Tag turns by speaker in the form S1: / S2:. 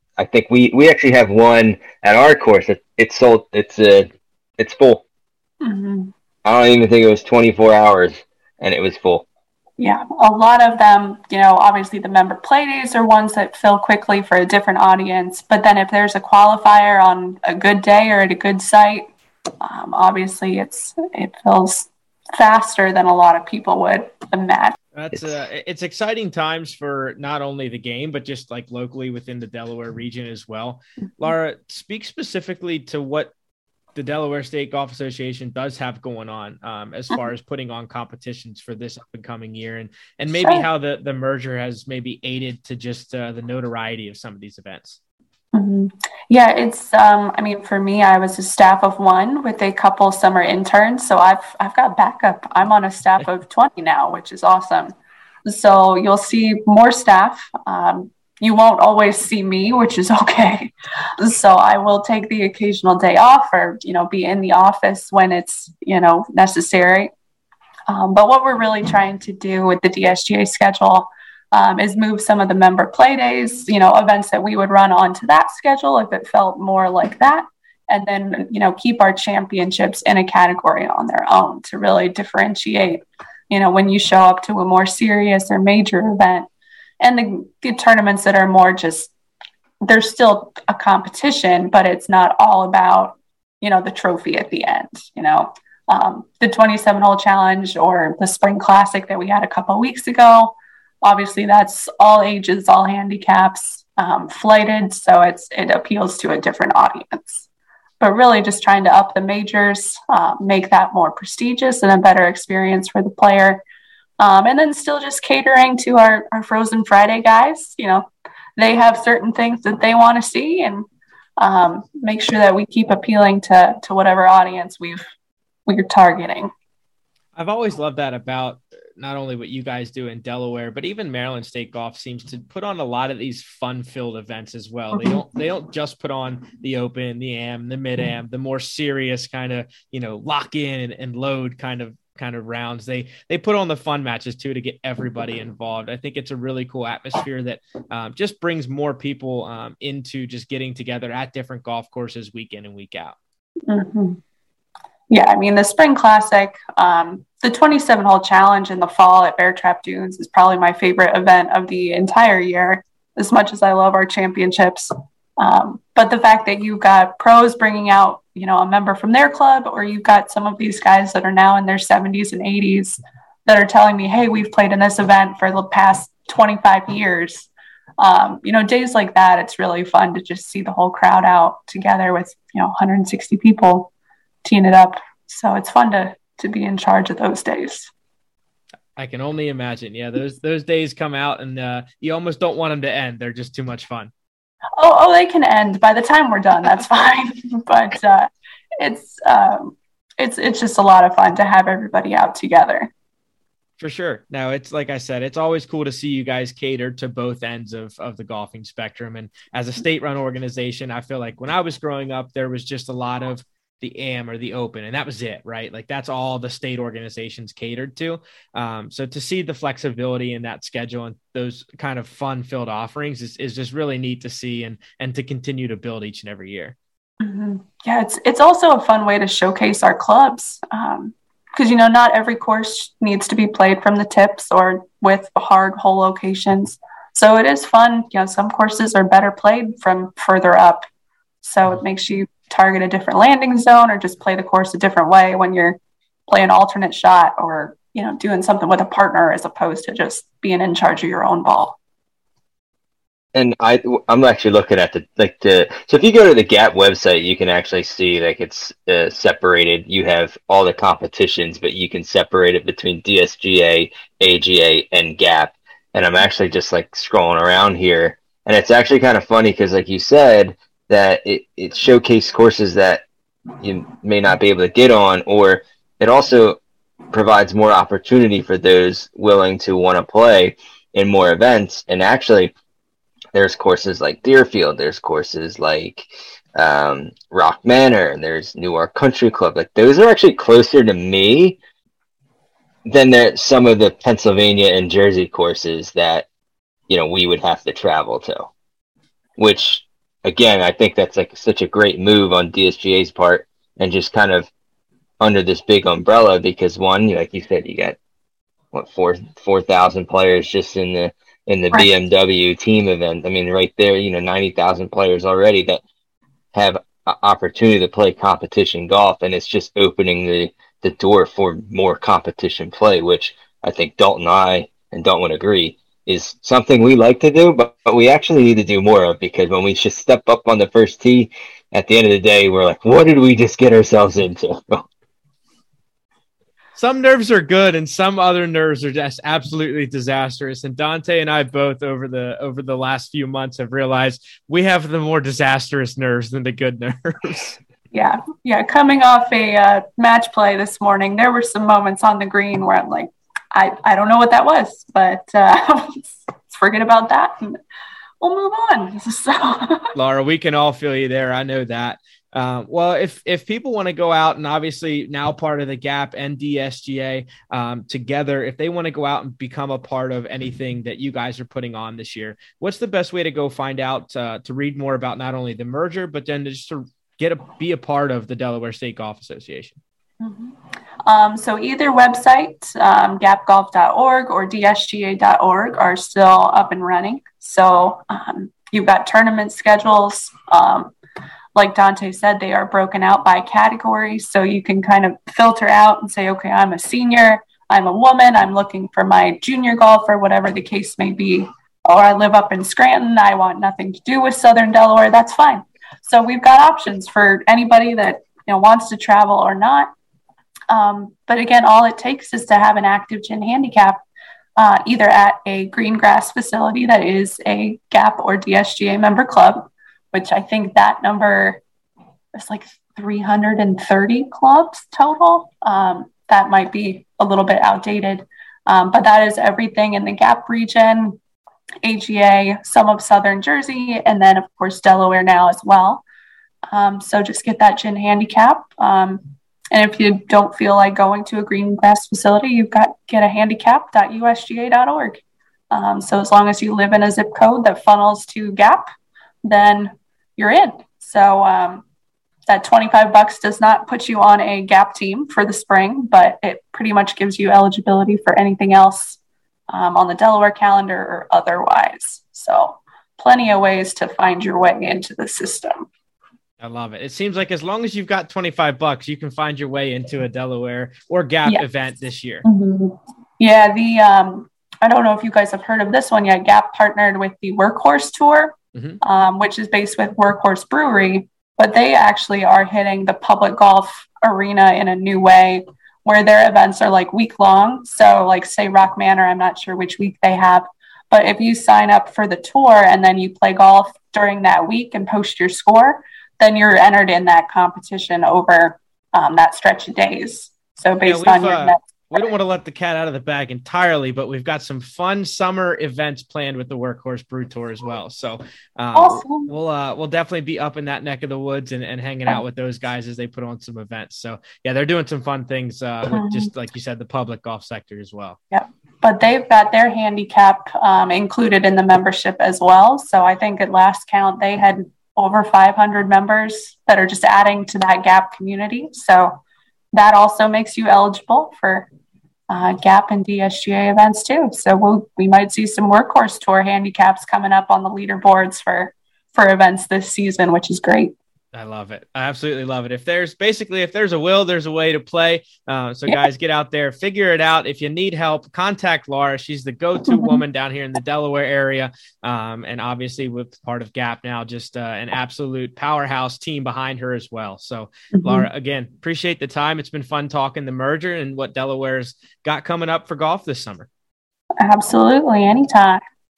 S1: I think we we actually have one at our course. It, it's sold. It's uh, it's full. Mm-hmm. I don't even think it was 24 hours, and it was full.
S2: Yeah, a lot of them, you know, obviously the member play days are ones that fill quickly for a different audience. But then if there's a qualifier on a good day or at a good site, um, obviously it's it fills faster than a lot of people would imagine.
S3: That's uh, it's exciting times for not only the game but just like locally within the Delaware region as well. Mm-hmm. Laura, speak specifically to what the Delaware State Golf Association does have going on um, as far as putting on competitions for this up and coming year, and and maybe sure. how the the merger has maybe aided to just uh, the notoriety of some of these events.
S2: Mm-hmm. Yeah, it's. Um, I mean, for me, I was a staff of one with a couple summer interns, so I've I've got backup. I'm on a staff of twenty now, which is awesome. So you'll see more staff. Um, you won't always see me, which is okay. So I will take the occasional day off, or you know, be in the office when it's you know necessary. Um, but what we're really trying to do with the DSGA schedule um, is move some of the member play days, you know, events that we would run onto that schedule if it felt more like that. And then, you know, keep our championships in a category on their own to really differentiate, you know, when you show up to a more serious or major event and the, the tournaments that are more just, there's still a competition, but it's not all about, you know, the trophy at the end, you know. Um, the 27 hole challenge or the spring classic that we had a couple weeks ago obviously that's all ages, all handicaps, um, flighted, so it's it appeals to a different audience. But really, just trying to up the majors, uh, make that more prestigious and a better experience for the player, um, and then still just catering to our our Frozen Friday guys. You know, they have certain things that they want to see, and um, make sure that we keep appealing to to whatever audience we've we're targeting.
S3: I've always loved that about not only what you guys do in Delaware, but even Maryland State Golf seems to put on a lot of these fun-filled events as well. They don't they don't just put on the Open, the Am, the Mid Am, the more serious kind of you know lock in and load kind of kind of rounds. They they put on the fun matches too to get everybody involved. I think it's a really cool atmosphere that um, just brings more people um, into just getting together at different golf courses week in and week out.
S2: Mm-hmm. Yeah, I mean the Spring Classic, um, the 27 hole challenge in the fall at Bear Trap Dunes is probably my favorite event of the entire year. As much as I love our championships, um, but the fact that you've got pros bringing out, you know, a member from their club, or you've got some of these guys that are now in their 70s and 80s that are telling me, "Hey, we've played in this event for the past 25 years." Um, you know, days like that, it's really fun to just see the whole crowd out together with you know 160 people teeing it up. So it's fun to to be in charge of those days.
S3: I can only imagine. Yeah, those those days come out, and uh, you almost don't want them to end. They're just too much fun.
S2: Oh, oh, they can end by the time we're done. That's fine. but uh, it's um, it's it's just a lot of fun to have everybody out together.
S3: For sure. Now it's like I said, it's always cool to see you guys cater to both ends of, of the golfing spectrum. And as a state run organization, I feel like when I was growing up, there was just a lot of the am or the open and that was it right? Like that's all the state organizations catered to. Um, so to see the flexibility in that schedule and those kind of fun filled offerings is, is just really neat to see and and to continue to build each and every year.
S2: Mm-hmm. yeah it's it's also a fun way to showcase our clubs because um, you know not every course needs to be played from the tips or with hard hole locations. So it is fun. You know some courses are better played from further up. So it makes you target a different landing zone or just play the course a different way when you're playing alternate shot or you know doing something with a partner as opposed to just being in charge of your own ball
S1: and I I'm actually looking at the like the so if you go to the Gap website, you can actually see like it's uh, separated. You have all the competitions, but you can separate it between DSGA, AGA, and Gap. And I'm actually just like scrolling around here, and it's actually kind of funny because, like you said, that it, it showcased courses that you may not be able to get on, or it also provides more opportunity for those willing to want to play in more events. And actually, there's courses like Deerfield, there's courses like um, Rock Manor, and there's Newark Country Club. Like those are actually closer to me than there some of the Pennsylvania and Jersey courses that you know we would have to travel to, which again, I think that's like such a great move on DSGA's part and just kind of under this big umbrella because one, like you said, you got what four four thousand players just in the in the right. BMW team event. I mean, right there, you know, ninety thousand players already that have opportunity to play competition golf, and it's just opening the the door for more competition play, which I think Dalton and I and Dalton would agree is something we like to do, but, but we actually need to do more of because when we just step up on the first tee, at the end of the day, we're like, what did we just get ourselves into?
S3: some nerves are good and some other nerves are just absolutely disastrous. And dante and i both over the over the last few months have realized we have the more disastrous nerves than the good nerves.
S2: Yeah. Yeah. Coming off a uh, match play this morning there were some moments on the green where i'm like i i don't know what that was but uh let's forget about that and we'll move on so
S3: laura we can all feel you there i know that uh, well, if if people want to go out and obviously now part of the Gap and DSGA um, together, if they want to go out and become a part of anything that you guys are putting on this year, what's the best way to go find out uh, to read more about not only the merger but then just to get a be a part of the Delaware State Golf Association?
S2: Mm-hmm. Um, so either website, um, gapgolf.org or dsga.org, are still up and running. So um, you've got tournament schedules um, like Dante said, they are broken out by category. So you can kind of filter out and say, okay, I'm a senior, I'm a woman, I'm looking for my junior golfer, whatever the case may be. Or I live up in Scranton, I want nothing to do with Southern Delaware, that's fine. So we've got options for anybody that you know wants to travel or not. Um, but again, all it takes is to have an active GHIN handicap uh, either at a green grass facility that is a GAP or DSGA member club, which I think that number is like 330 clubs total. Um, that might be a little bit outdated, um, but that is everything in the Gap region, AGA, some of Southern Jersey, and then, of course, Delaware now as well. Um, so just get that GHIN handicap. Um, and if you don't feel like going to a green grass facility, you've got get a handicap.usga.org. Um, so as long as you live in a zip code that funnels to Gap, then you're in. So um, that 25 bucks does not put you on a gap team for the spring, but it pretty much gives you eligibility for anything else um, on the Delaware calendar or otherwise. So plenty of ways to find your way into the system.
S3: I love it. It seems like as long as you've got 25 bucks, you can find your way into a Delaware or Gap yes. event this year.
S2: Mm-hmm. Yeah, the um, I don't know if you guys have heard of this one yet. Gap partnered with the Workhorse Tour, mm-hmm. um, which is based with Workhorse Brewery, but they actually are hitting the public golf arena in a new way where their events are like week long. So, like, say Rock Manor, I'm not sure which week they have, but if you sign up for the tour and then you play golf during that week and post your score, then you're entered in that competition over um, that stretch of days. So, based yeah, on your uh,
S3: we don't want to let the cat out of the bag entirely, but we've got some fun summer events planned with the Workhorse Brew Tour as well. So um, awesome. we'll uh, we'll definitely be up in that neck of the woods and, and hanging out with those guys as they put on some events. So yeah, they're doing some fun things uh, with mm-hmm. just like you said, the public golf sector as well.
S2: Yep. But they've got their handicap um, included in the membership as well. So I think at last count they had over 500 members that are just adding to that gap community. So that also makes you eligible for uh, GAP and DSGA events too. So we'll, we might see some workhorse tour handicaps coming up on the leaderboards for for events this season, which is great.
S3: I love it. I absolutely love it. If there's basically if there's a will, there's a way to play. Uh, so guys, get out there, figure it out. If you need help, contact Laura. She's the go-to mm-hmm. woman down here in the Delaware area, um, and obviously with part of Gap now, just uh, an absolute powerhouse team behind her as well. So mm-hmm. Laura, again, appreciate the time. It's been fun talking the merger and what Delaware's got coming up for golf this summer.
S2: Absolutely, anytime.